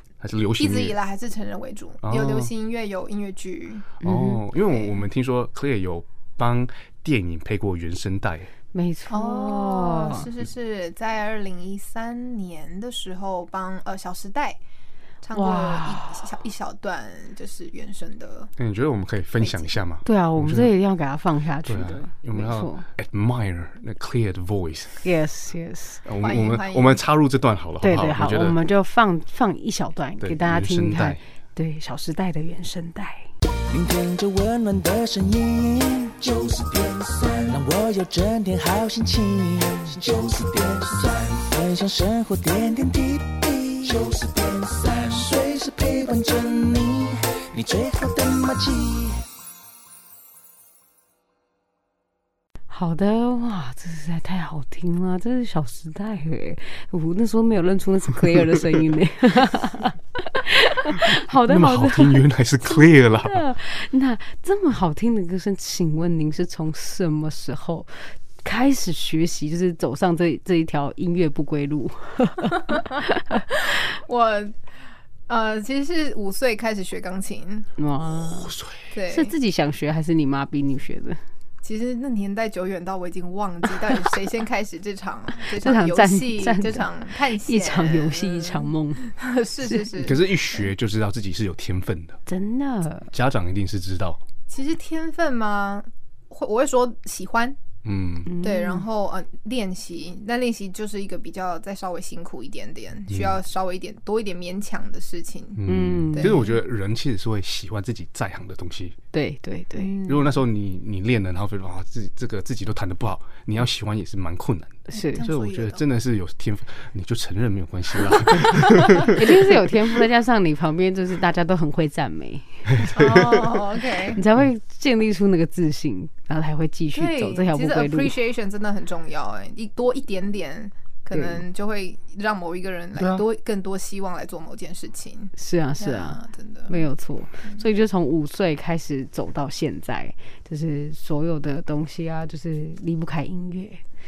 还是流一行直以乐？来还是成人为主，哦有流行音乐，有音乐剧，嗯哦，因为我我们听说 Clear 有帮电影配过原声带，没错，哦哦是是是，在二零一三年的时候帮呃《小时代》唱过哇一小一小段，就是原声的。那你觉得我们可以分享一下吗？对啊，我们这一定要给它放下去对啊的，，我没们要错 admire 那 clear 的 voice。 ，yes yes，呃我们欢迎我欢们迎我们插入这段好了，对好对，不好，我觉我得们就放放一小段对给大家听听看原声，对《小时代》的原声带。聆听这温暖的声音，九四点三，让我有整天好心情。九四点三，分享生活点点滴滴。九四点三，随时陪伴着你，你最好的默契。好的，哇，这实在太好听了，这是《小时代》哎，我那时候没有认出那是 Clear 的声音呢。 好的，那么好好的，听，原来是 clear 啦。那这么好听的歌声，请问您是从什么时候开始学习，就是走上这这一条音乐不归路？我呃，其实是五岁开始学钢琴，哇，对，是自己想学还是你妈逼你学的？其实那年代久远到我已经忘记 到底谁先开始这场这这场场游战戏、战这场探险、一场游戏一场梦， 是是是。可是，一学就知道自己是有天分的，真的家长一定是知道。其实天分吗？会我会说喜欢，嗯，对，然后呃练习，但练习就是一个比较再稍微辛苦一点点，需要稍微一点多一点勉强的事情。嗯，对其实我觉得人其实是会喜欢自己在行的东西。对对对，嗯如果那时候你你练了，然后觉得啊自己这个自己都弹得不好，你要喜欢也是蛮困难的。是哎这样所以说我也觉得懂真的是有天分，你就承认没有关系 啦。一定是有天赋，再加上你旁边就是大家都很会赞美， 哦 ，OK，你才会建立出那个自信，然后才会继续对，走这条其不实归路。 appreciation 真的很重要、哎，一多一点点，可对能就会让某一个人对来啊多、更多希望来做某件事情。是啊，是啊，呀，真的没有错。所以就从五岁开始走到现在，就是所有的东西啊，就是离不开音乐。